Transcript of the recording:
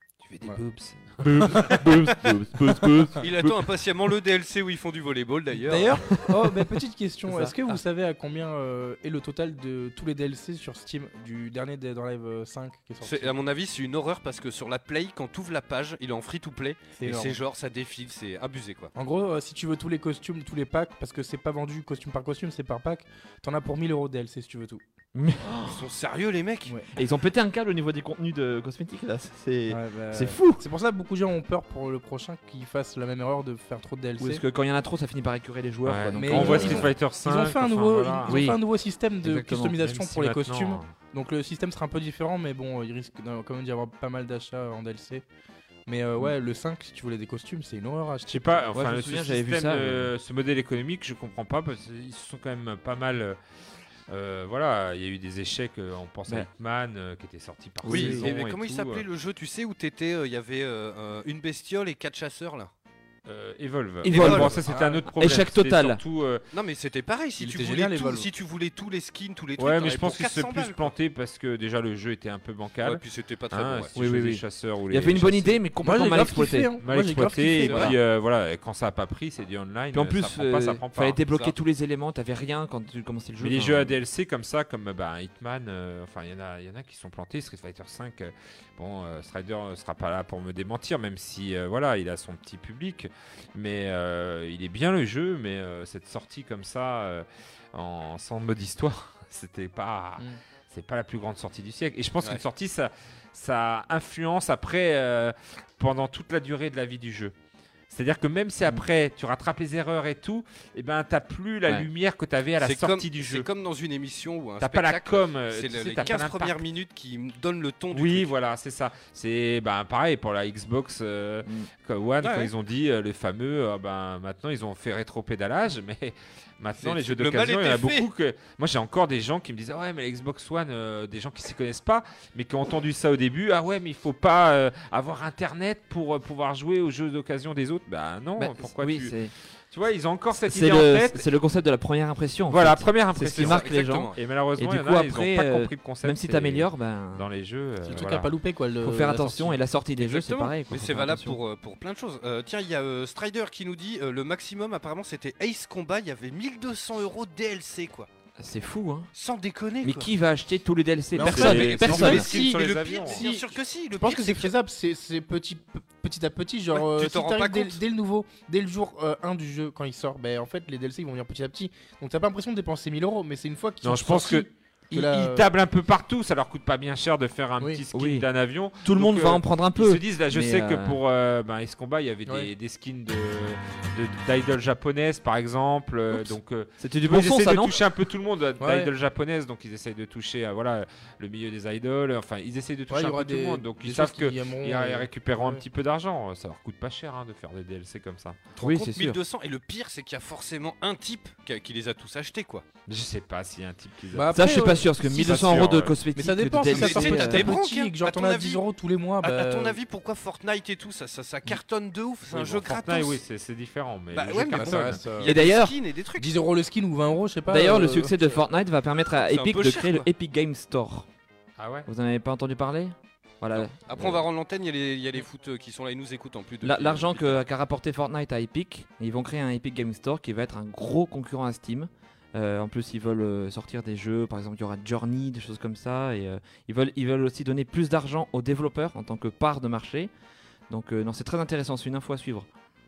Tu fais des Ouais. boobs. Il attend impatiemment le DLC où ils font du volleyball, d'ailleurs. D'ailleurs, oh, mais petite question, C'est est-ce ça. Ah. que vous savez à combien euh, est le total de tous les DLC sur Steam du dernier Dead or Live euh, 5 qui est sorti C'est- à mon avis, c'est une horreur parce que sur la Play, quand t'ouvres la page, il est en free to play. C'est Et énorme. c'est genre, ça défile, c'est abusé quoi. En gros, euh, si tu veux tous les costumes, tous les packs, parce que c'est pas vendu costume par costume, c'est par pack, t'en as pour 1000 euros de DLC si tu veux tout. Ils sont sérieux les mecs Et ils ont pété un câble au niveau des contenus de cosmétiques là. C'est Ouais, bah, c'est fou. C'est pour ça que beaucoup de gens ont peur pour le prochain qu'ils fassent la même erreur de faire trop de DLC. Oui, parce que quand il y en a trop, ça finit par écurer les joueurs. Ouais, quoi, donc, euh, mais on ils voit ont- Street ils ont- Fighter 5. Ils ont fait un nouveau, ils ont Oui. fait un nouveau système de Exactement. customisation pour les costumes. Donc le système sera un peu différent, mais bon, il risque d'en- quand même d'y avoir pas mal d'achats en DLC. Mais euh, ouais, le 5, si tu voulais des costumes, c'est une horreur à Je acheter. sais pas, Ouais, enfin, je me le souviens, j'avais système, vu ça, euh, ce modèle économique, je comprends pas parce qu'ils se sont quand même pas mal. euh, voilà, il y a eu des échecs. euh, on pense à Ouais. Hitman euh, qui était sorti par Oui, saison et, mais et comment il tout, euh. s'appelait le jeu, tu sais, où t'étais, euh, il y avait euh, euh, une bestiole et quatre chasseurs là euh, Evolve. Evolve. Bon, ça c'était un autre problème. Échec C'était total. surtout, euh, Non mais c'était pareil, si Il tu, était voulais génial, les tout- Volvo. si tu voulais tous les skins, tous les trucs, ouais, t'en mais avais je pour pense qu'il s'est 400 plus balles, quoi. planté parce que déjà le jeu était un peu bancal. Ouais, puis c'était pas très Hein, bon. ouais. si Oui, tu oui, faisais oui. chasseur ou Il les y avait une bonne idée, mais Moi complètement j'ai mal grave exploitée. kiffé. hein. mal Moi, j'ai grave exploité. kiffé, Et voilà. puis euh, voilà, quand ça a pas pris, c'est du online. Puis en euh, plus, ça prend pas, ça euh, prend pas. fallait débloquer ça. tous les éléments, t'avais rien quand tu commençais le jeu. Mais les enfin, euh, jeux à DLC comme ça, comme bah, Hitman, euh, enfin il y en a, il y en a qui sont plantés. Street Fighter 5, bon, euh, Strider euh, sera pas là pour me démentir, même si euh, voilà, il a son petit public, mais euh, il est bien le jeu, mais euh, cette sortie comme ça, euh, en sans mode histoire, c'était pas, Mm. c'est pas la plus grande sortie du siècle. Et je pense Ouais. qu'une sortie ça, ça influence après euh, pendant toute la durée de la vie du jeu. C'est-à-dire que même si après tu rattrapes les erreurs et tout, eh ben t'as plus la Ouais. lumière que t'avais à la C'est sortie comme- du jeu. C'est comme dans une émission ou un T'as pas la spectacle, com, euh, c'est le- tu sais, les t'as pas 15 d'impact. premières minutes qui me donnent le ton du Oui, truc. voilà, c'est ça. C'est ben, pareil pour la Xbox euh, Mm. que- One, quand ouais. ils ont dit euh, le fameux, euh, ben, maintenant ils ont fait rétro-pédalage, mais maintenant C'est- les jeux le mal d'occasion, il y en a était fait. beaucoup que. Moi j'ai encore des gens qui me disent, ah ouais, mais la Xbox One, euh, des gens qui s'y connaissent pas, mais qui ont entendu ça au début, ah ouais, mais il faut pas euh, avoir internet pour euh, pouvoir jouer aux jeux d'occasion des autres. Ben non, bah, pourquoi oui, tu. c'est- Tu vois, ils ont encore cette C'est idée en le, tête. c'est le concept de la première impression. en Voilà, fait. première C'est ce impression. qui marque les exactement. gens. Et malheureusement, Et il y du en coup, a, ils ont après, pas euh, compris le concept. Même si et- t'améliores, ben. dans les jeux. C'est euh, le truc voilà. à pas louper quoi. le- Faut faire la attention sortie. et la sortie des jeux c'est Exactement. pareil. quoi, Mais faut c'est faire valable attention. pour, euh, pour plein de choses. Euh, tiens, il y a euh, Strider qui nous dit euh, le maximum apparemment c'était Ace Combat, il y avait 1200 euros DLC quoi. C'est fou hein. Sans déconner Mais quoi. qui va acheter tous les DLC Mais en Personne. fait, personne. c'est- Si, mais sur le les pire, avions. bien Si. sûr que si. Le Je pense pire, que c'est faisable, c'est c'est petit, petit à petit, genre Ouais, tu euh, t'en si rends t'arrives pas dès, compte. dès le nouveau, dès le jour 1 du jeu quand il sort, ben en fait les DLC ils vont venir petit à petit. Donc t'as pas l'impression de dépenser 1000 euros, mais c'est une fois qu'ils Non, sont je pense sortis que Ils, là, ils euh, tablent un peu partout, ça leur coûte pas bien cher de faire un Oui. petit skin Oui. d'un avion. Tout le Donc, monde va euh, en prendre un Ils se peu. disent là, je Mais, sais que euh, pour euh, ben, Ace Combat, il y avait des, Ouais. des skins de de- d'idoles japonaises par exemple. euh, Oups. donc euh, C'était du ils bon essayent sens ça de non toucher un peu tout le monde euh, Ouais. d'idoles japonaises, donc ils essayent de toucher euh, voilà le milieu des idoles. Enfin, ils essayent de ouais, toucher il y un peu aura tout des le monde, donc des ils choses savent qui que viendront, ils euh, récupéreront un ouais. petit peu d'argent. Ça leur coûte pas cher hein, de faire des DLC comme ça. tu te rends Oui compte, c'est sûr. 1200 et le pire c'est qu'il y a forcément un type qui, a- qui les a tous achetés quoi. Je sais pas s'il y a un type qui. les a- Bah, Ça après, je suis pas ouais. sûr parce que si, 1200 pas sûr, euros de ouais. cosmétiques. Mais ça dépend de si ça DLC, sort Mais t'as petit des à brocs, petit hein. et que genre À t'en ton as avis- 10 euros tous les mois. Ah À- à, bah, ton euh, avis pourquoi Fortnite et tout ça ça, ça cartonne de ouf, c'est Oui, un bon, jeu Fortnite, gratos. oui, c'est- c'est différent, mais Bah le jeu ouais, mais bah, ça cartonne. reste, euh, Il y a Et des d'ailleurs- skins et des trucs. 10 euros le skin ou 20 euros, je sais pas. D'ailleurs le euh, succès de Fortnite va permettre à C'est un Epic peu de cher, créer le quoi. Epic Game Store. Ah ouais. Vous en avez pas entendu parler Voilà. Après on va rendre l'antenne, il y a les, il y a les foot euh, qui sont là, ils nous écoutent en plus. La- depuis- L'argent depuis- que- qu'a rapporté Fortnite à Epic, ils vont créer un Epic Game Store qui va être un gros concurrent à Steam. Euh, en plus, ils veulent euh, sortir des jeux, par exemple, il y aura Journey, des choses comme ça. Et euh, ils, veulent, ils veulent aussi donner plus d'argent aux développeurs en tant que part de marché. Donc, euh, non, c'est très intéressant, c'est une info à suivre.